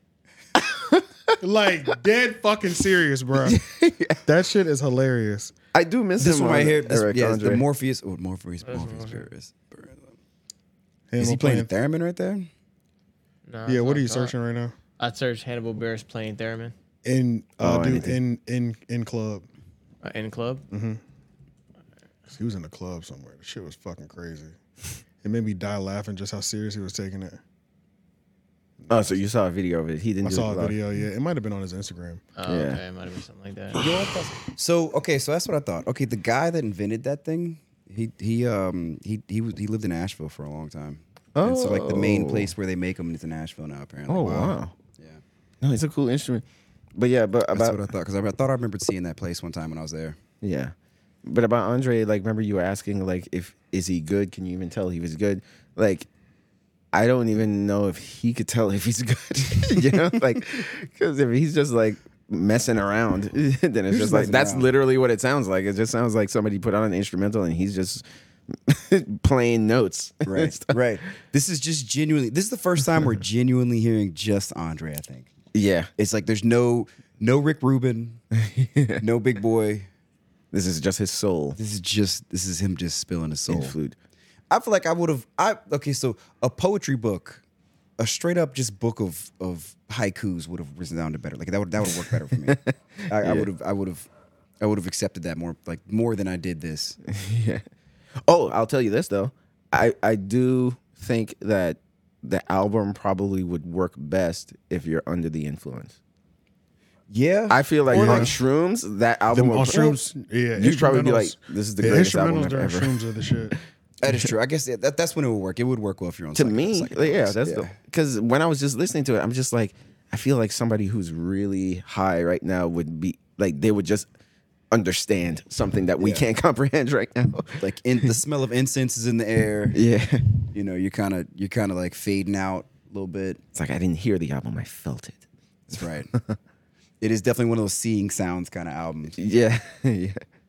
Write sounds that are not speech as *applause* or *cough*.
*laughs* like dead fucking serious, bro. That shit is hilarious. *laughs* I do miss This him one right on here. This, Eric yeah, it's Andre. the Morpheus. Oh, Morpheus. Morpheus. Morpheus. Is he Hannibal playing the theremin right there? Nah, Yeah, it's what not are you called. searching right now? I searched Hannibal Burris playing theremin In uh, Oh, I need dude, to- in in in club. uh, in club. He was in the club somewhere. The shit was fucking crazy. It made me die laughing just how serious he was taking it. Oh, so you saw a video of it. He didn't I do saw it a live. video. Yeah, it might have been on his Instagram. Oh, Yeah. okay, it might have been something like that. So okay, so that's what I thought. Okay, the guy that invented that thing, he he um he he was he lived in Asheville for a long time. And so like the main Oh. place where they make them is in Asheville now apparently. Oh, wow. Yeah. No, it's a cool instrument. But yeah, but That's about what I thought cuz I, I thought I remembered seeing that place one time when I was there. Yeah. But about Andre, like remember you were asking like if is he good? Can you even tell he was good? Like I don't even know if he could tell if he's *laughs* good. you know, like cuz if he's just like messing around, *laughs* then it's just just like messing that's around. literally what it sounds like. It just sounds like somebody put on an instrumental and he's just *laughs* playing notes. *laughs* and Right. stuff. *laughs* right. This is just genuinely this is the first time we're genuinely hearing just Andre, I think. Yeah. It's like there's no no Rick *laughs* Rubin, no Big Boy. This is just his soul. This is just this is him just spilling his soul. in flute. I feel like I would have I okay, so a poetry book, a straight up just book of of haikus would have risen down to better. Like that would that would have worked better *laughs* for me. I, I would have I would have I would have accepted that more like more than I did this. *laughs* yeah. Oh, I'll tell you this though. I I do think that the album probably would work best if you're under the influence. Yeah. I feel like Or on like- shrooms, that album Them would on shrooms, yeah. You'd probably be instrumentals- like, "This is the yeah, greatest album instrumentals I've during ever." Shrooms are the shit. that is true. I guess that, that that's when it would work. It would work well if you're on to psych- me, psychedelics. yeah, that's because when I was just listening to it, I'm just like, I feel like somebody who's really high right now would be like they would just understand something that we can't *laughs* comprehend right now. *laughs* like *laughs* in the smell of incense is in the air. yeah, You know, you're kind of you're kind of like fading out a little bit. it's like I didn't hear the album, I felt it. That's *laughs* right. it is definitely one of those seeing sounds kind of albums, Yeah, *laughs* yeah,